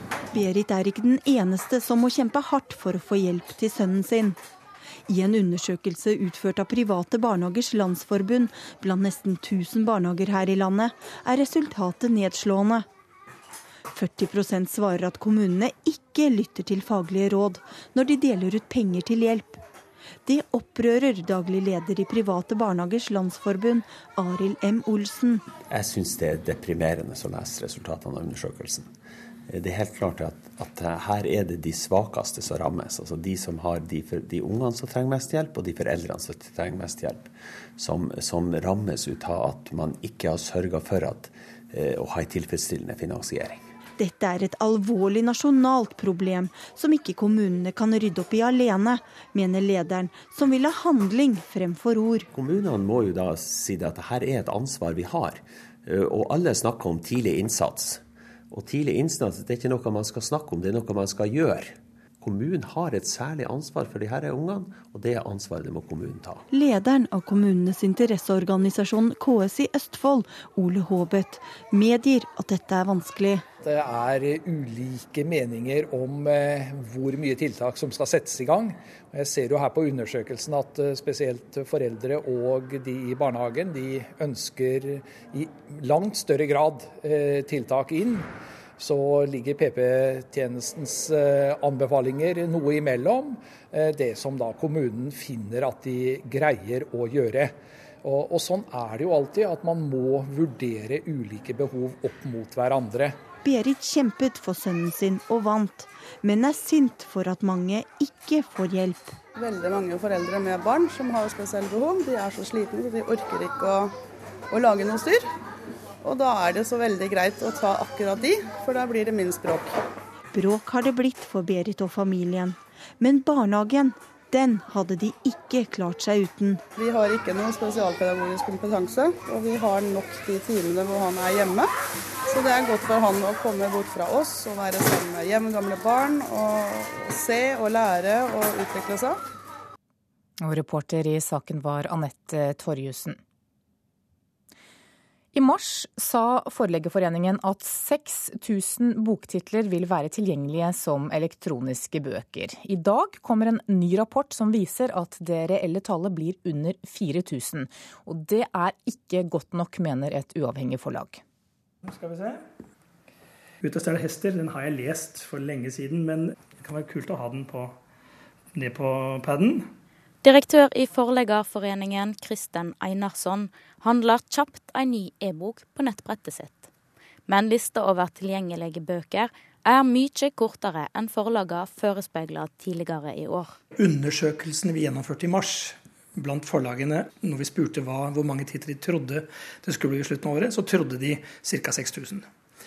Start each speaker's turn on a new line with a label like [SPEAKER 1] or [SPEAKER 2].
[SPEAKER 1] Berit er ikke den eneste som må kjempe hardt for å få hjelp til sønnen sin. I en undersøkelse utført av Private barnehagers landsforbund blant nesten 1000 barnehager her i landet, er resultatet nedslående. 40% svarer at kommunene ikke lytter til faglige råd når de deler ut penger til hjelp. Det opprører daglig leder i Private barnehagers landsforbund, Arild M. Olsen.
[SPEAKER 2] Jeg syns det er deprimerende å lese resultatene av undersøkelsen det er helt klart at, at, her er det de svakeste som rammes. Altså de som har de, de ungene som trenger mest hjelp, og de foreldrene som trenger mest hjelp. Som, som rammes ut av at man ikke har sørga for at, eh, å ha en tilfredsstillende finansiering.
[SPEAKER 1] Dette er et alvorlig nasjonalt problem som ikke kommunene kan rydde opp i alene, mener lederen, som vil ha handling fremfor ord.
[SPEAKER 2] Kommunene må jo da si at dette er et ansvar vi har. Eh, og alle snakker om tidlig innsats. Og tidlig innsats det er ikke noe man skal snakke om, det er noe man skal gjøre. Kommunen har et særlig ansvar for disse ungene, og det ansvaret det må kommunen ta.
[SPEAKER 1] Lederen av kommunenes interesseorganisasjon KS i Østfold, Ole Håbet, medgir at dette er vanskelig.
[SPEAKER 3] Det er ulike meninger om eh, hvor mye tiltak som skal settes i gang. Jeg ser jo her på undersøkelsen at eh, spesielt foreldre og de i barnehagen de ønsker i langt større grad eh, tiltak inn. Så ligger PP-tjenestens eh, anbefalinger noe imellom eh, det som da kommunen finner at de greier å gjøre. Og, og sånn er det jo alltid, at man må vurdere ulike behov opp mot hverandre.
[SPEAKER 1] Berit kjempet for sønnen sin og vant, men er sint for at mange ikke får hjelp.
[SPEAKER 4] Veldig mange foreldre med barn som har spesielle behov, de er så slitne så de orker ikke å, å lage noe styr. Og da er det så veldig greit å ta akkurat de, for da blir det minst bråk.
[SPEAKER 1] Bråk har det blitt for Berit og familien. Men barnehagen, den hadde de ikke klart seg uten.
[SPEAKER 4] Vi har ikke noe spesialpedagogisk kompetanse, og vi har nok de timene hvor han er hjemme. Så det er godt for han å komme bort fra oss og være sammen med hjemmegamle barn og se og lære og utvikle seg.
[SPEAKER 5] Og reporter i saken var Anette Torjussen. I mars sa Forleggerforeningen at 6000 boktitler vil være tilgjengelige som elektroniske bøker. I dag kommer en ny rapport som viser at det reelle tallet blir under 4000. Og det er ikke godt nok, mener et uavhengig forlag.
[SPEAKER 6] Nå skal vi se. 'Ute og det hester', den har jeg lest for lenge siden, men det kan være kult å ha den på, ned på paden.
[SPEAKER 7] Direktør i Forleggerforeningen, Kristen Einarsson, handler kjapt en ny e-bok på nettbrettet sitt. Men lista over tilgjengelige bøker er mye kortere enn forlagene forespeila tidligere i år.
[SPEAKER 6] Undersøkelsen vi gjennomførte i mars blant forlagene, når vi spurte hva, hvor mange titler de trodde det skulle bli i slutten av året, så trodde de ca. 6000.